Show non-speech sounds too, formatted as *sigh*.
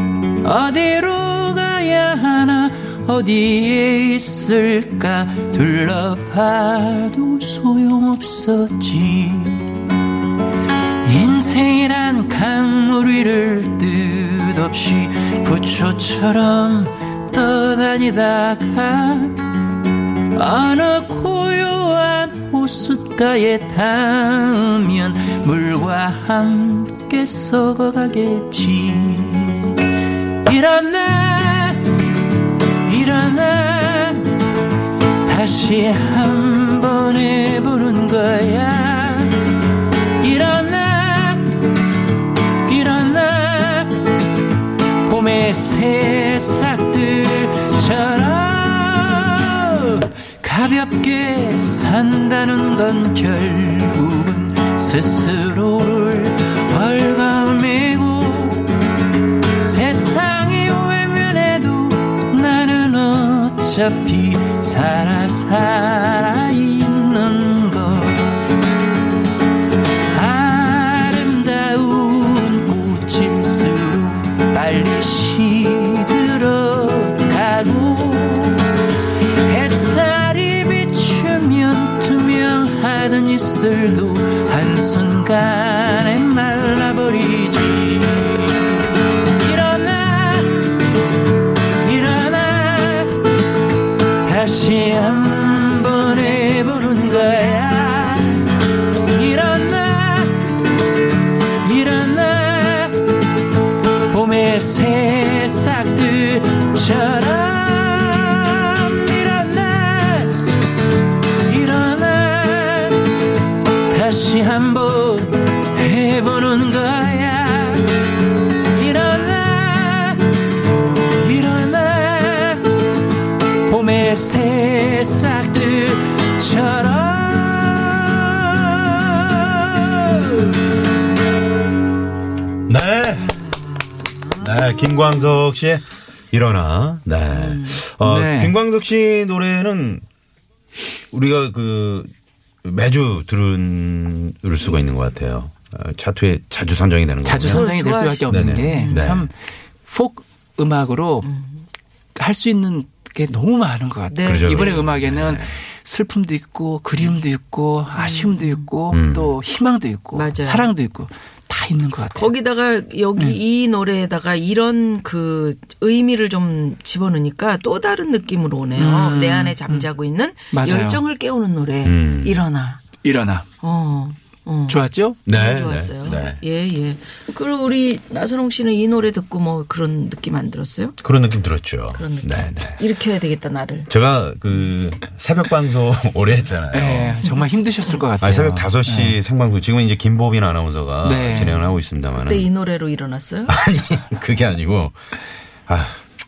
어디로 가야 하나 어디에 있을까 둘러봐도 소용없었지 인생이란 강물 위를 뜻없이 부초처럼 떠다니다가 어느 고요한 호숫가에 닿으면 물과 함께 썩어가겠지 일어나 일어나 다시 한 번 해보는 거야 일어나 일어나 봄의 새싹들처럼 가볍게 산다는 건 결국은 스스로를 벌감매고 세상이 외면해도 나는 어차피 살아 살아 있는 것 아름다운 꽃일수록 빨리 시들어가고 햇살이 비추면 투명하던 이슬도 한순간에 말라버리지 일어나 일어나 다시 한 번 해보는 거야 일어나 일어나 봄의 새싹들처럼 일어나 일어나 다시 한번 해보는 거야 일어나 일어나 봄의 새싹들처럼 네. 네 김광석 씨의 일어나. 네. 음. 어, 네. 김광석 씨 노래는 우리가 그 매주 들을 수가 있는 것 같아요. 어, 차트에 자주 선정이 되는 거예요. 자주 선정이 될 수밖에 없는 네네. 게 네. 참 폭 음악으로 할 수 있는 게 너무 많은 것 네. 같아요. 그러죠, 이번에 그러죠. 음악에는 네. 슬픔도 있고 그리움도 있고 아쉬움도 있고 음. 또 희망도 있고 맞아요. 사랑도 있고 다 있는 것 같아요. 거기다가 여기 네. 이 노래에다가 이런 그 의미를 좀 집어넣으니까 또 다른 느낌으로 오네요. 음. 내 안에 잠자고 있는 맞아요. 열정을 깨우는 노래 음. 일어나. 일어나. 어. 어. 좋았죠? 네. 너무 좋았어요. 네. 네. 예, 예. 그리고 우리 나선홍 씨는 이 노래 듣고 뭐 그런 느낌 안 들었어요? 그런 느낌 들었죠. 그런 느낌. 네, 네. 이렇게 해야 되겠다, 나를. 제가 그 새벽 방송 *laughs* 오래 했잖아요. 네, 정말 힘드셨을 것 어. 같아요. 아, 네. 새벽 5시 생방송 지금 은 이제 김보빈 아나운서가 네. 진행을 하고 그때 이 있습니다만 노래로 일어났어요? *laughs* 아니 그게 아니고 아